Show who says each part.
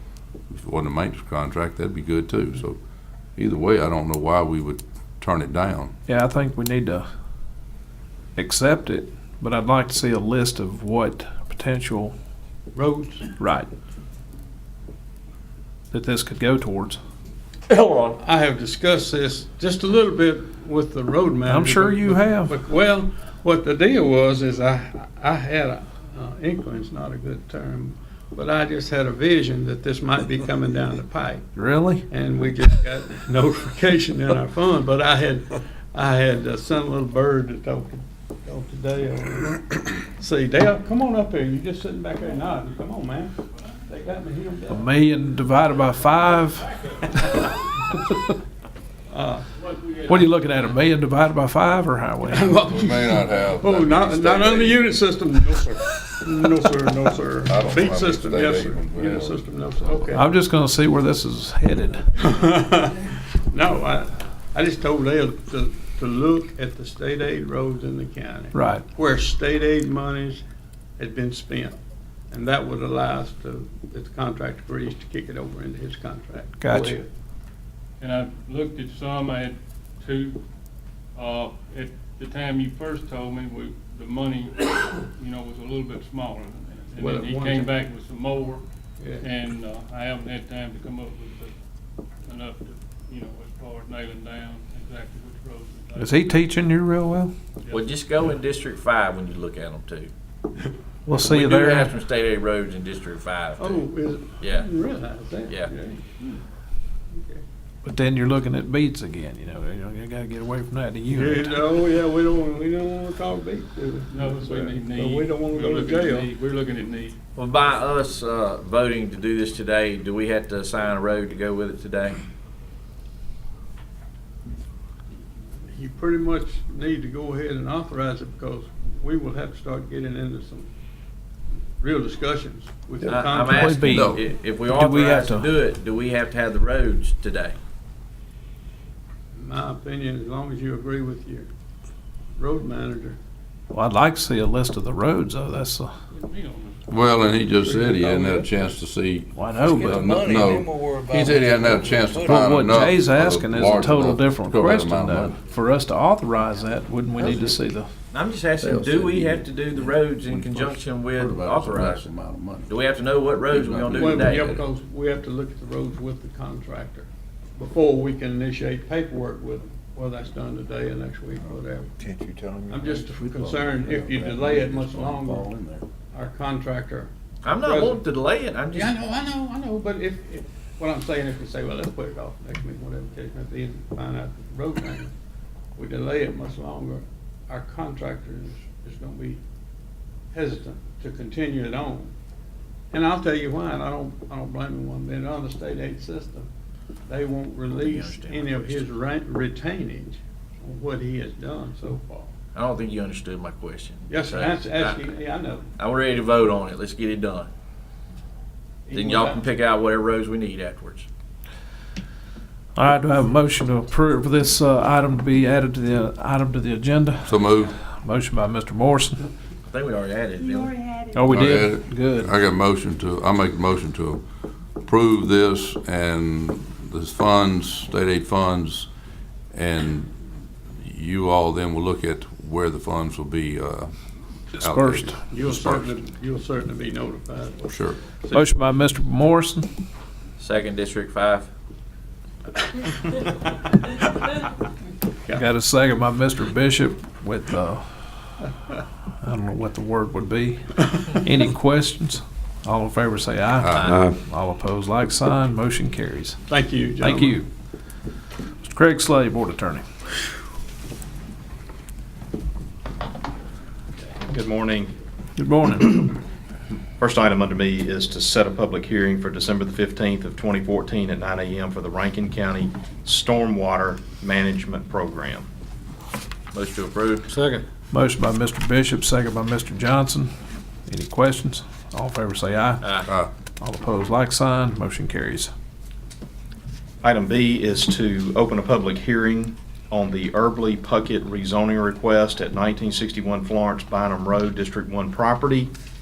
Speaker 1: if it wasn't a maintenance contract, that'd be good too, so either way, I don't know why we would turn it down.
Speaker 2: Yeah, I think we need to accept it, but I'd like to see a list of what potential
Speaker 3: Roads,
Speaker 2: right that this could go towards.
Speaker 4: Hold on.
Speaker 3: I have discussed this just a little bit with the road manager.
Speaker 2: I'm sure you
Speaker 3: but-
Speaker 2: have.
Speaker 3: But, well, what the deal was is I, I had, a- uh, inquiry's not a good term, but I just had a vision that this might be coming down the pipe.
Speaker 2: Really?
Speaker 3: And we just got notification in our phone, but I had, I had uh, sent a little bird to talk, talk to Dale. See, Dale, come on up here. You just sitting back there nodding. Come on, man. They got me here.
Speaker 2: A million divided by five? What are you looking at? A million divided by five or highway?
Speaker 1: may not have.
Speaker 3: Oh, not, not on the unit system, no, sir. No, sir, no, sir.
Speaker 1: I don't
Speaker 3: Beat
Speaker 1: have
Speaker 3: system,
Speaker 1: state
Speaker 3: yes,
Speaker 1: aid
Speaker 3: sir.
Speaker 1: when we
Speaker 3: Unit
Speaker 1: have it.
Speaker 3: system, no, sir, okay.
Speaker 2: I'm just gonna see where this is headed.
Speaker 3: No, I, I just told Dale to, to look at the state aid roads in the county.
Speaker 2: Right.
Speaker 3: Where state aid monies had been spent, and that would allow us to, if the contract agrees, to kick it over into his contract. Go
Speaker 2: Gotcha.
Speaker 3: ahead.
Speaker 5: And I looked at some, I had two, uh, at the time you first told me, we, the money, you know, was a little bit smaller than that. And
Speaker 3: Well,
Speaker 5: then he
Speaker 3: one
Speaker 5: came
Speaker 3: thing-
Speaker 5: back with some more,
Speaker 3: Yeah.
Speaker 5: and, uh, I haven't had time to come up with the- enough to, you know, as far as nailing down exactly which roads. it's
Speaker 2: Is he teaching you real well?
Speaker 6: Well, just go in District Five when you look at them too.
Speaker 2: We'll see you
Speaker 6: We do have
Speaker 2: there.
Speaker 6: some state aid roads in District Five too.
Speaker 3: Oh, is it? I
Speaker 6: Yeah.
Speaker 3: didn't realize that.
Speaker 6: Yeah.
Speaker 2: But then you're looking at beats again, you know, you know, you gotta get away from that to
Speaker 3: Yeah,
Speaker 2: unit.
Speaker 3: oh, yeah, we don't, we don't wanna talk beat, do we?
Speaker 5: No, we need
Speaker 3: But
Speaker 5: need.
Speaker 3: We don't wanna
Speaker 5: We're
Speaker 3: go to
Speaker 5: looking at
Speaker 3: jail.
Speaker 5: need. We're looking at need.
Speaker 6: Well, by us, uh, voting to do this today, do we have to assign a road to go with it today?
Speaker 3: You pretty much need to go ahead and authorize it because we will have to start getting into some real discussions with the
Speaker 6: I- I'm
Speaker 3: contract.
Speaker 6: asking,
Speaker 2: No.
Speaker 6: i- if we
Speaker 2: Do we have
Speaker 6: authorize
Speaker 2: to-
Speaker 6: to do it, do we have to have the roads today?
Speaker 3: In My opinion, as long as you agree with your road manager.
Speaker 2: Well, I'd like to see a list of the roads, though, that's, uh,
Speaker 5: You know,
Speaker 1: Well, and he just said he hadn't had a chance to see
Speaker 2: I know,
Speaker 1: Just get
Speaker 2: but.
Speaker 1: the Oh, money, and then we'll worry about He said he hadn't had a chance to find
Speaker 2: What
Speaker 1: enough
Speaker 2: Jay's
Speaker 1: of a
Speaker 2: asking is a
Speaker 1: large
Speaker 2: total
Speaker 1: enough
Speaker 2: different
Speaker 1: to cover that
Speaker 2: question,
Speaker 1: amount of
Speaker 2: though.
Speaker 1: money.
Speaker 2: For us to authorize that, wouldn't we need to see the,
Speaker 6: I'm just asking, do we have to do the roads in conjunction with authorizing?
Speaker 1: Amount of money.
Speaker 6: Do we have to know what roads we're gonna do
Speaker 3: Well, yeah,
Speaker 6: today?
Speaker 3: because we have to look at the roads with the contractor before we can initiate paperwork with them, whether that's done today or next week, whatever.
Speaker 7: Can't you tell him?
Speaker 3: I'm just concerned if you delay it much longer, our contractor
Speaker 6: I'm not wanting to delay it, I'm
Speaker 3: Yeah, I
Speaker 6: just,
Speaker 3: know, I know, I know, but if, if, what I'm saying, if we say, well, let's put it off next week, whatever, case may be, and find out the road name, we delay it much longer, our contractor is, is gonna be hesitant to continue it on. And I'll tell you why, and I don't, I don't blame him one bit, on the state aid system, they won't release
Speaker 6: understand my
Speaker 3: any of his ra- retainage on what he has done so far.
Speaker 6: I don't think you understood my question.
Speaker 3: Yes, sir,
Speaker 6: So,
Speaker 3: that's, that's,
Speaker 6: I-
Speaker 3: yeah, I know.
Speaker 6: I'm ready to vote on it, let's get it done. Then y'all can pick out whatever roads we need afterwards.
Speaker 2: all right, do I have a motion to approve this, uh, item to be added to the, uh, item to the agenda?
Speaker 1: So moved.
Speaker 2: Motion by Mr. Morrison.
Speaker 6: I think we already added it.
Speaker 8: You
Speaker 6: didn't
Speaker 8: already had it.
Speaker 2: Oh, we
Speaker 1: I added
Speaker 2: did?
Speaker 1: it.
Speaker 2: Good.
Speaker 1: I got a motion to, I make a motion to approve this and this funds, state aid funds, and you all then will look at where the funds will be, uh,
Speaker 2: Dispersed.
Speaker 1: allocated.
Speaker 3: You'll
Speaker 1: Dispersed,
Speaker 3: certainly, you'll certainly be notified.
Speaker 1: Sure.
Speaker 2: Motion by Mr. Morrison,
Speaker 6: we? Second District Five.
Speaker 2: got a second by Mr. Bishop with, uh, I don't know what the word would be. Any questions? All in favor say aye. Aye. All opposed, like sign, motion carries.
Speaker 3: Thank you,
Speaker 2: Thank
Speaker 3: gentlemen.
Speaker 2: you. Mr. Craig Slade, Board Attorney.
Speaker 9: Good morning.
Speaker 2: Good morning.
Speaker 9: First item under me is to set a public hearing for December the 15th of 2014 at 9 a.m. for the Rankin County Stormwater Management Program.
Speaker 6: Motion to approve.
Speaker 3: Second.
Speaker 2: Motion by Mr. Bishop, second by Mr. Johnson. Any questions? All in favor say aye.
Speaker 1: Uh,
Speaker 2: All opposed, like sign, motion carries.
Speaker 9: Item B is to open a public hearing on the Erbley Puckett rezoning request at 1961 Florence Bynum Road, District 1 property.